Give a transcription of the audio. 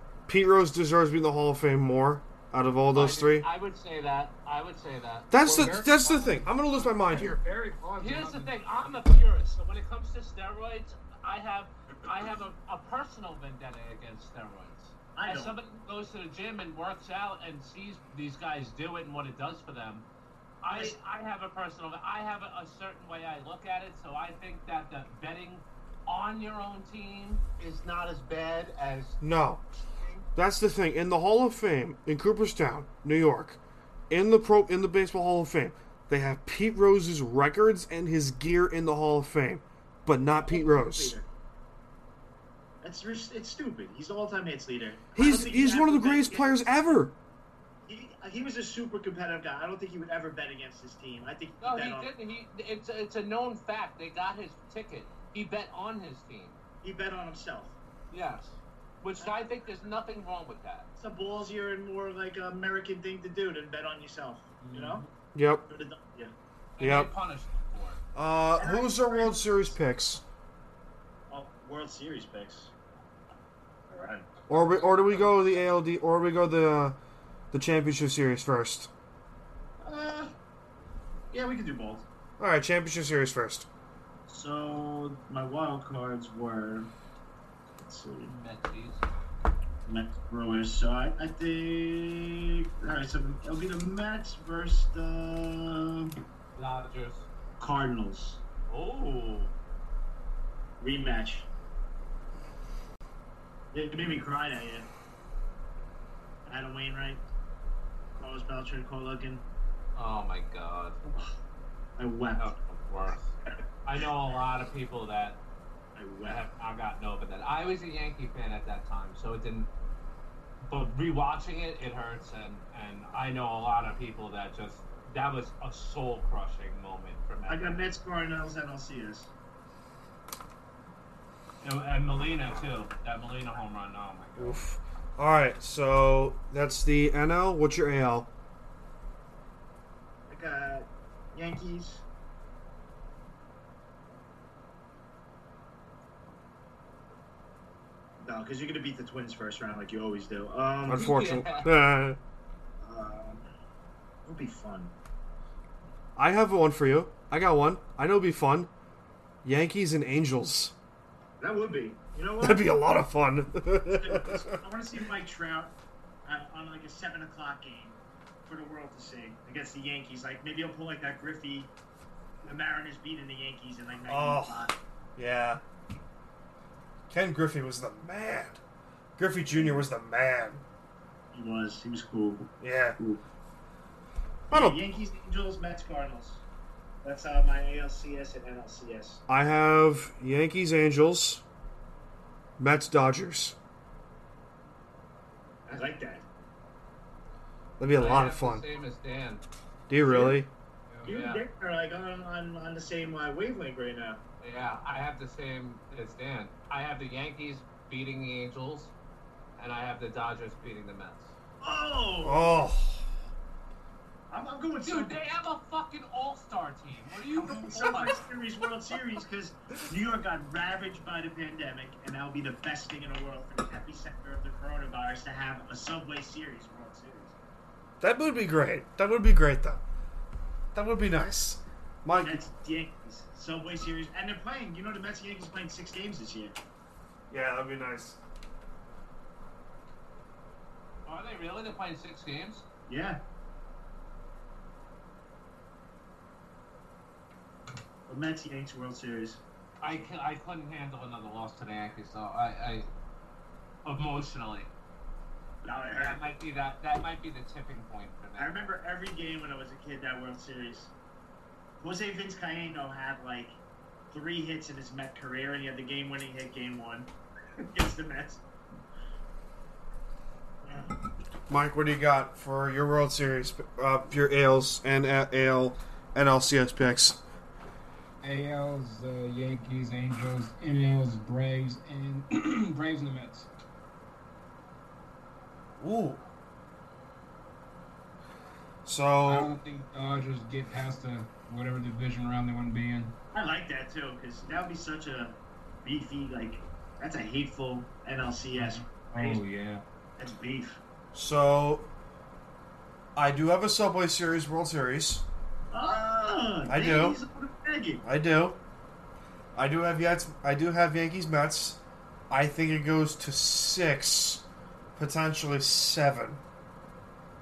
Pete Rose deserves to be in the Hall of Fame more out of all those three. I would say that. I would say that. That's Well, the Barry that's the thing. I'm gonna lose my mind here. Barry Bonds. Here's was the on thing. I'm a purist, so when it comes to steroids, I have I have a, a personal vendetta against steroids. I As don't. somebody who goes to the gym and works out and sees these guys do it and what it does for them, I, I have a personal I have a, a certain way I look at it. So I think that the betting on your own team is not as bad as No. That's the thing. In the Hall of Fame in Cooperstown, New York, in the pro in the Baseball Hall of Fame, they have Pete Rose's records and his gear in the Hall of Fame, but not Pete Rose. That's ris- it's stupid. He's the all-time hits leader. I don't He's think you he's have one of to the bet greatest players against- ever. He, he was a super competitive guy. I don't think he would ever bet against his team. I think No, bet he on- didn't. He it's a, it's a known fact. They got his ticket. He bet on his team. he bet on himself. Yes, which I think there's nothing wrong with that. It's a ballsier and more like American thing to do than bet on yourself. You know? Yep. Yeah. And Yep. they punished him for it. Uh, who's our World Series picks? Well, World Series picks. All right. Or we, or do we go the ALD or we go the uh, the championship series first? Uh, yeah, we could do both. All right, championship series first. So my wild cards were let's see, Metsies. Mets Brewers. So I, I think all right. So it'll be the Mets versus the Dodgers. Cardinals Oh. rematch. It made me cry that year. Adam Wainwright, Carlos Beltran, Cole Logan. Oh my God. I wept. Oh. That was worse. I know a lot of people that I have wept. not gotten over that. I was a Yankee fan at that time, so it didn't. But rewatching it, it hurts, and and I know a lot of people that just that was a soul crushing moment for me. I got Mets Cardinals and I'll see us. and, and Molina too. That Molina home run. Oh my god. Oof. All right, so that's the NL. What's your AL? I got Yankees. No, because you're gonna beat the Twins first round like you always do. Um, Unfortunately, um, it'll be fun. I have one for you. I got one. I know it'll be fun. Yankees and Angels. That would be. You know what? That'd be a lot of fun. I want to see Mike Trout at, on like a seven o'clock game for the world to see against the Yankees. Like maybe he'll pull like that Griffey. The Mariners beating the Yankees in like 1985. yeah. Ken Griffey was the man. Griffey Jr. was the man. He was. He was cool. Yeah. Cool. I don't Yankees, Angels, Mets, Cardinals. That's uh, my ALCS and NLCS. I have Yankees, Angels, Mets, Dodgers. I like that. That'd be a I lot have of fun. The same as Dan. Do you really? Oh, Yeah, You and Dick are like on, on, on the same uh, wavelength right now. yeah, I have the same as Dan. I have the Yankees beating the Angels, and I have the Dodgers beating the Mets. Oh, Oh, I'm, I'm going Dude, they to have a fucking all star team. What are you doing? Summer Series, World Series, because New York got ravaged by the pandemic, and that'll be the best thing in the world for the epicenter of the coronavirus to have a Subway Series, World Series. that would be great. That would be great, though. That would be nice. Mike, That's the Yankees Subway Series, and they're playing. You know, the Mets and Yankees playing six games this year. yeah, that'd be nice. Are they really? They're playing six games? Yeah. The Mets Yanks World Series. I, can, I couldn't handle another loss to the Yankees, so I, I emotionally. No, I, That I- might be that. That might be the tipping point for I them. remember every game when I was a kid that World Series. Jose Vince Cayeno had like three hits in his Met career, and he had the game-winning hit game one against the Mets. Mike, what do you got for your World Series, uh, your ALs and uh, AL and LCS picks? ALs, uh, Yankees, Angels, NLs, Braves, and Braves and the Mets. Ooh. I So don't think Dodgers get past the whatever division round they want to be in. I like that too, because that would be such a beefy, like that's a hateful NLCS. Oh yeah. That's beef. so, I do have a Subway Series World Series. Ah, I do. Yankees over Yankees. I do. I do have Yanks. I do have Yankees Mets. I think it goes to six, potentially seven.